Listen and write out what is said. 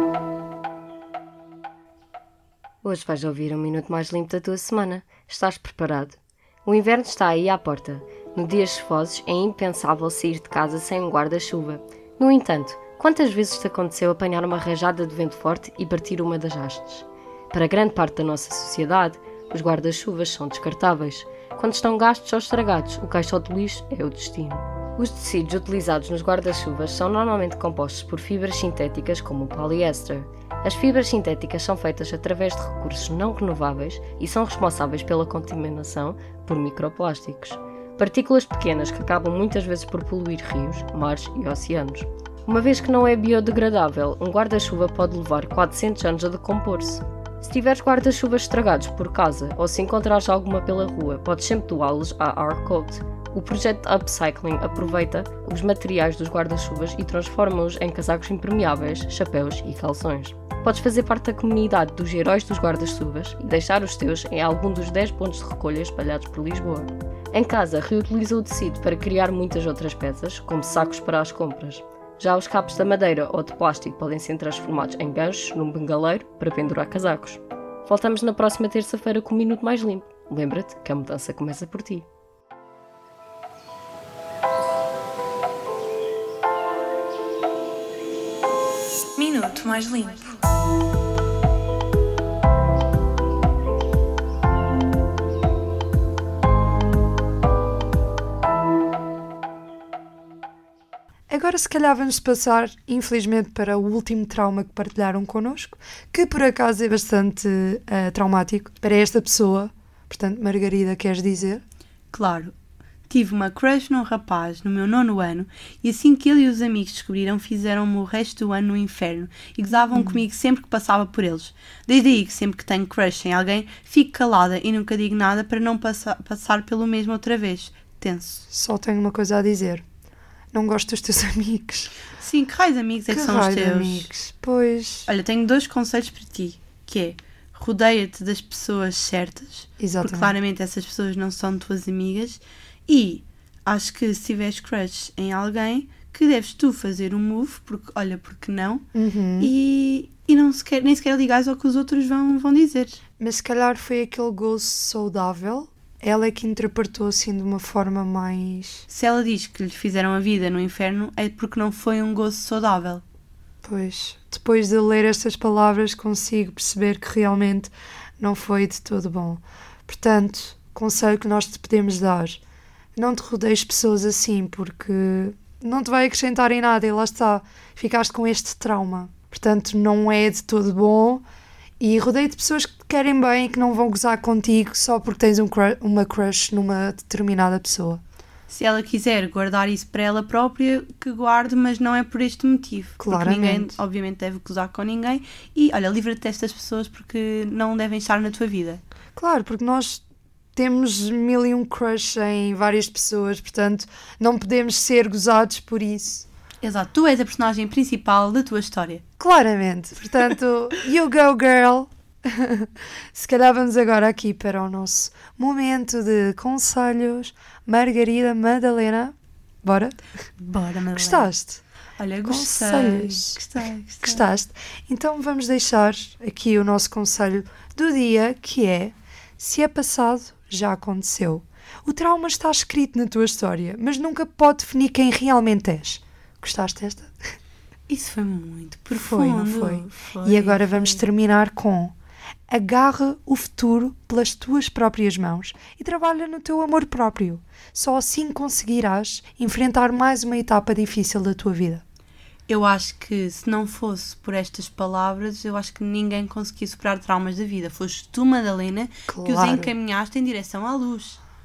Hoje vais ouvir um minuto mais limpo da tua semana. Estás preparado? O inverno está aí à porta. No dias chuvosos é impensável sair de casa sem um guarda-chuva. No entanto, quantas vezes te aconteceu apanhar uma rajada de vento forte e partir uma das hastes? Para grande parte da nossa sociedade, os guarda-chuvas são descartáveis. Quando estão gastos ou estragados, o caixote de lixo é o destino. Os tecidos utilizados nos guarda-chuvas são normalmente compostos por fibras sintéticas como o poliéster. As fibras sintéticas são feitas através de recursos não renováveis e são responsáveis pela contaminação por microplásticos. Partículas pequenas que acabam muitas vezes por poluir rios, mares e oceanos. Uma vez que não é biodegradável, um guarda-chuva pode levar 400 anos a decompor-se. Se tiveres guarda-chuvas estragados por casa ou se encontrares alguma pela rua, podes sempre doá-los à Arcoat. O projeto Upcycling aproveita os materiais dos guarda-chuvas e transforma-os em casacos impermeáveis, chapéus e calções. Podes fazer parte da comunidade dos heróis dos guarda-chuvas e deixar os teus em algum dos 10 pontos de recolha espalhados por Lisboa. Em casa, reutiliza o tecido para criar muitas outras peças, como sacos para as compras. Já os cabos da madeira ou de plástico podem ser transformados em ganchos num bengaleiro para pendurar casacos. Voltamos na próxima terça-feira com um minuto mais limpo. Lembra-te que a mudança começa por ti. Minuto Mais Limpo. Agora, se calhar, vamos passar, infelizmente, para o último trauma que partilharam connosco, que por acaso é bastante ah, traumático para esta pessoa. Portanto, Margarida, queres dizer? Claro, tive uma crush num rapaz no meu nono ano e assim que ele e os amigos descobriram, fizeram-me o resto do ano no inferno e gozavam comigo sempre que passava por eles. Desde aí que sempre que tenho crush em alguém, fico calada e nunca digo nada para não passa passar pelo mesmo outra vez. Tenso. Só tenho uma coisa a dizer. Não gosto dos teus amigos. Sim, que raios amigos é que, que são os teus? amigos. Pois. Olha, tenho dois conselhos para ti, que é rodeia-te das pessoas certas, porque Exatamente. claramente essas pessoas não são tuas amigas, e acho que se tiveres crush em alguém, que deves tu fazer um move, porque olha, porque não, Uhum. e, e não sequer, nem sequer ligares ao que os outros vão, vão dizer. Mas se calhar foi aquele gozo saudável. Ela é que interpretou assim de uma forma mais. Se ela diz que lhe fizeram a vida no inferno, é porque não foi um gozo saudável. Pois, depois de ler estas palavras, consigo perceber que realmente não foi de todo bom. Portanto, conselho que nós te podemos dar: não te rodeies de pessoas assim, porque não te vai acrescentar em nada e lá está, ficaste com este trauma. Portanto, não é de todo bom. E rodeie de pessoas que te querem bem e que não vão gozar contigo só porque tens um cru- uma crush numa determinada pessoa. Se ela quiser guardar isso para ela própria, que guarde, mas não é por este motivo. Porque ninguém, Claramente. obviamente, deve gozar com ninguém. E olha, livra-te destas pessoas porque não devem estar na tua vida. Claro, porque nós temos mil e um crush em várias pessoas, portanto, não podemos ser gozados por isso. Exato, tu és a personagem principal da tua história. Claramente. Portanto, you go, girl. Se calhar vamos agora aqui para o nosso momento de conselhos. Margarida Madalena. Bora? Bora, Madalena. Gostaste? Olha, gostei. Conselhos. Gostei, gostei. Gostaste? Então vamos deixar aqui o nosso conselho do dia, que é: se é passado, já aconteceu. O trauma está escrito na tua história, mas nunca pode definir quem realmente és. Gostaste desta? Isso foi muito Foi, profundo. não foi? Foi, e agora vamos foi. terminar com: agarra o futuro pelas tuas próprias mãos e trabalha no teu amor próprio. Só assim conseguirás enfrentar mais uma etapa difícil da tua vida. Eu acho que se não fosse por estas palavras, eu acho que ninguém conseguia superar traumas da vida. Foste tu, Madalena, que os Claro. encaminhaste em direção à luz.